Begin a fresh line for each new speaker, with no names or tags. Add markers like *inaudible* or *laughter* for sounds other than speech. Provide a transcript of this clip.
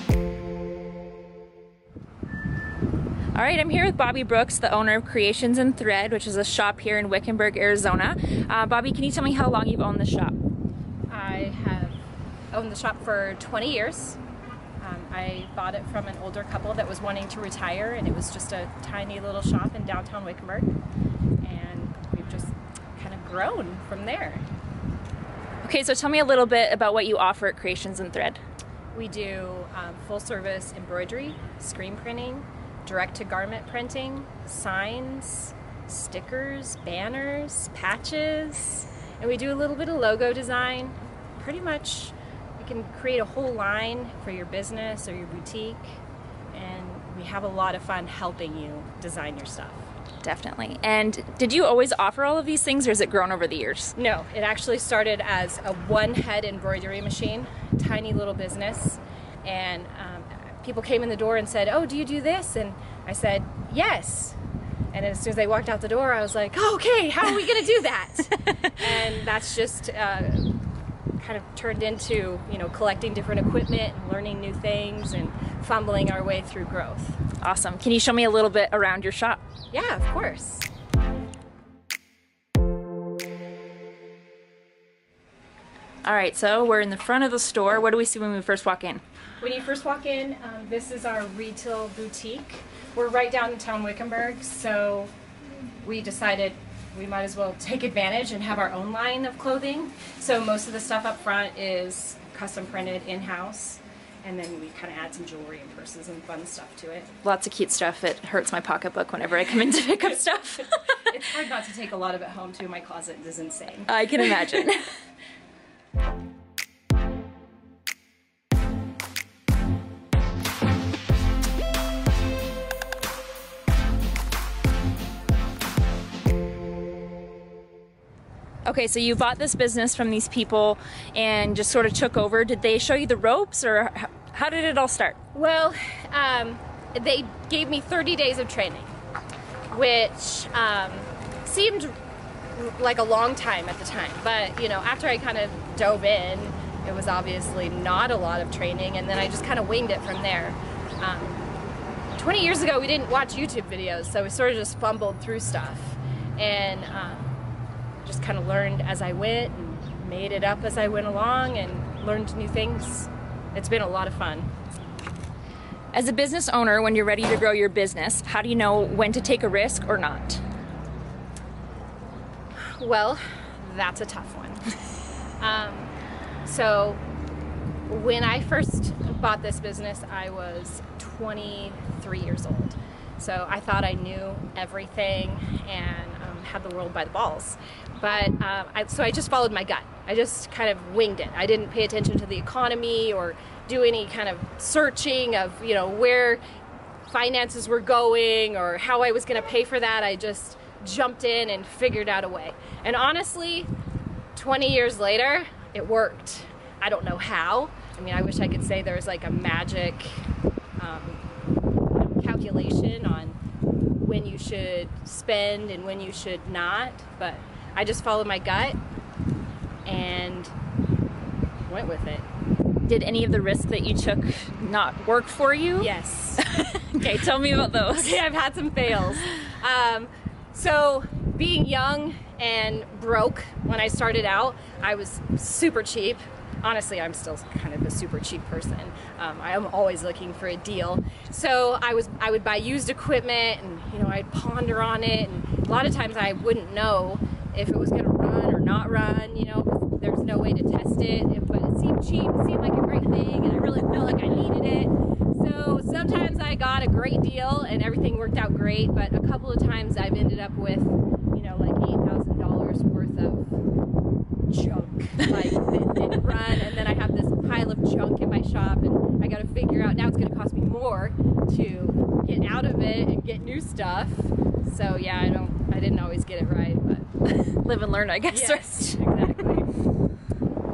All right, I'm here with Bobbi Brooks, the owner of Creations in Thread, which is a shop here in Wickenburg, Arizona. Uh, Bobbi, can you tell me how long you've owned the shop?
I have owned the shop for 20 years. Um, I bought it from an older couple that was wanting to retire, and it was just a tiny little shop in downtown Wickenburg. And we've just kind of grown from there.
Okay, so tell me a little bit about what you offer at Creations in Thread.
We do um, full service embroidery, screen printing, direct to garment printing, signs, stickers, banners, patches, and we do a little bit of logo design. Pretty much, you can create a whole line for your business or your boutique, and we have a lot of fun helping you design your stuff.
Definitely. And did you always offer all of these things, or has it grown over the years?
No, it actually started as a one head embroidery machine, tiny little business, and um, people came in the door and said, "Oh, do you do this?" And I said, "Yes." And as soon as they walked out the door, I was like, oh, "Okay, how are we going to do that?" *laughs* and that's just uh, kind of turned into you know collecting different equipment and learning new things and fumbling our way through growth.
Awesome. Can you show me a little bit around your shop?
Yeah, of course.
All right, so we're in the front of the store. What do we see when we first walk in?
When you first walk in, um, this is our retail boutique. We're right downtown Wickenburg, so we decided we might as well take advantage and have our own line of clothing. So most of the stuff up front is custom printed in-house, and then we kind of add some jewelry and purses and fun stuff to it.
Lots of cute stuff. It hurts my pocketbook whenever I come in to pick up stuff.
it's hard not to take a lot of it home too. My closet is insane.
I can imagine. *laughs* Okay, so you bought this business from these people and just sort of took over. Did they show you the ropes or how did it all start?
Well, um, they gave me 30 days of training, which um, seemed like a long time at the time. But, you know, after I kind of dove in, it was obviously not a lot of training, and then I just kind of winged it from there. Um, 20 years ago, we didn't watch YouTube videos, so we sort of just fumbled through stuff. And um, just kind of learned as I went and made it up as I went along and learned new things. It's been a lot of fun.
As a business owner, when you're ready to grow your business, how do you know when to take a risk or not?
Well, that's a tough one. *laughs* um, so, when I first bought this business, I was 23 years old. So I thought I knew everything and had the world by the balls. But um, I, so I just followed my gut. I just kind of winged it. I didn't pay attention to the economy or do any kind of searching of you know where finances were going or how I was going to pay for that. I just jumped in and figured out a way. And honestly, 20 years later, it worked. I don't know how. I mean, I wish I could say there's like a magic um, calculation on when you should spend and when you should not, but I just followed my gut and went with it.
Did any of the risks that you took not work for you?
Yes. *laughs*
okay, tell me about those.
Okay, I've had some fails. Um, so being young and broke when I started out, I was super cheap. Honestly, I'm still kind of a super cheap person. Um, I am always looking for a deal. So I was I would buy used equipment and you know I'd ponder on it and a lot of times I wouldn't know if it was going to run or not run. You know, there's no way to test it, but it seemed cheap. It seemed like a great thing, and I really felt like I needed it. So sometimes I got a great deal and everything worked out great, but a couple of times I've ended up with, you know, like eight thousand dollars worth of junk, like run, and then I have this pile of junk in my shop, and I got to figure out now it's going to cost me more to get out of it and get new stuff. So yeah, I don't, I didn't always get it right, but *laughs*
Live and learn, I guess.
yes, *laughs* exactly.